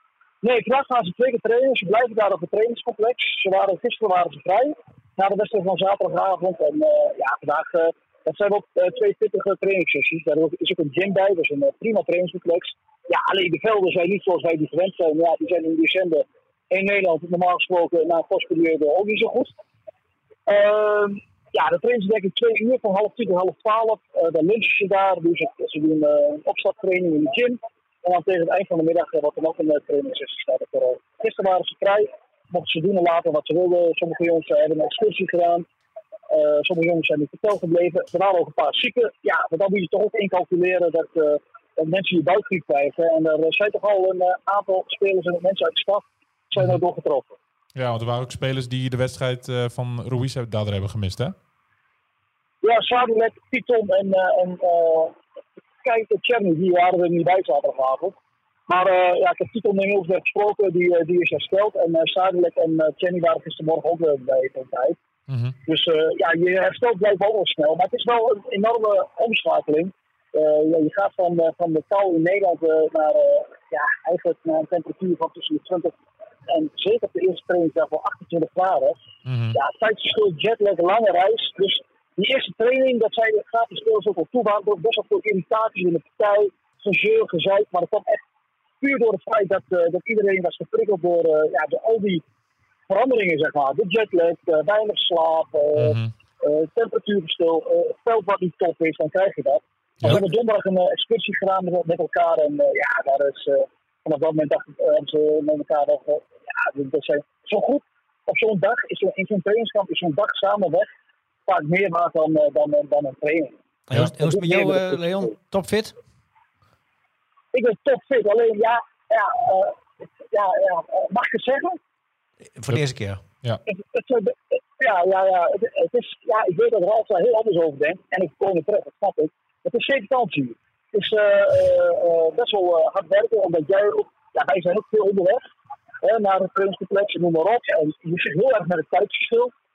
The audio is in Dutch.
Nee, vandaag gaan ze twee keer trainen. Ze blijven daar op het trainingscomplex. Ze waren, gisteren waren ze vrij. Na de wedstrijd van zaterdagavond. En eh, ja, vandaag eh, dat zijn ook eh, twee pittige trainingssessies. Daar is ook een gym bij. Dus een eh, prima trainingscomplex. Ja, alleen de velden zijn niet zoals wij die gewend zijn. Ja, die zijn in december in Nederland normaal gesproken na een postperiode ook niet zo goed. Ehm, ja, de trainen denk ik twee uur, van half tien tot half twaalf. Eh, dan lunchen ze daar, doen ze, doen eh, een opstarttraining in de gym. En dan tegen het eind van de middag eh, wordt er nog een trainingssessie staat er. Gisteren waren ze vrij, mochten ze doen en laten wat ze wilden. Sommige jongens hebben een excursie gedaan. Sommige jongens zijn in het hotel gebleven. Er waren ook een paar zieken. Ja, maar dan moet je toch ook incalculeren dat, dat mensen die buikgriep krijgen. En er zijn toch al een eh, aantal spelers en mensen uit de stad zijn er door getroffen. ja, want er waren ook spelers die de wedstrijd eh, van Ruiz daardoor hebben gemist, hè? Ja, Sadulek, Titon en, eh en kijk, die waren er niet bij zaterdagavond. Maar ja, ik heb Titon inmiddels weer gesproken, die, die is hersteld. En uh, en uh, waren gistermorgen ook weer bij de tijd. Mhm. Dus ja, je herstelt blijkbaar ook wel snel. Maar het is wel een enorme omschakeling. Eh, ja, je gaat van, van de kou in Nederland eh, naar, eh, ja, eigenlijk naar een temperatuur van tussen de 20 en zeker op de eerste trainingsdag wel 28 graden. Mhm. Ja, tijdsverschil, jetlag, lange reis. Dus die eerste training, dat zij gaat de spelers ook al toe. waren best wel veel irritaties in de partij. Gezeur, gezeik. Maar dat kwam echt puur door het feit dat, dat iedereen was geprikkeld door, ja, door al die veranderingen, zeg maar. De jetlag, weinig slaap, eh, temperatuurverschil. het veld wat niet top is, dan krijg je dat. Ja. We hebben donderdag een eh, excursie gedaan met, met elkaar. En eh, ja, daar is, eh, vanaf dat moment dacht ik, ze met elkaar eh, ja, dat zijn zo goed. Op zo'n dag, is zo, in zo'n trainingskamp, is zo'n dag samen weg vaak meer waard dan, eh, dan, dan een training. En hoe is- hoe is het met jou, Ja. eh, Leon? Topfit? ik ben topfit. Alleen ja, ja, ja, ja mag ik het zeggen? Voor de eerste keer. Ja. Het, het, het- ja, ja, ja, het, het is, ja, ik weet dat Ralf daar heel anders over denkt. En ik kom er terecht, dat snap ik. Het is vakantie. Het is eh, eh, eh, best wel hard werken, omdat jij ook, ja, wij zijn ook veel onderweg. Hè, naar het trainingscomplex en noem maar op. En je zit heel erg met het tijdsverschil.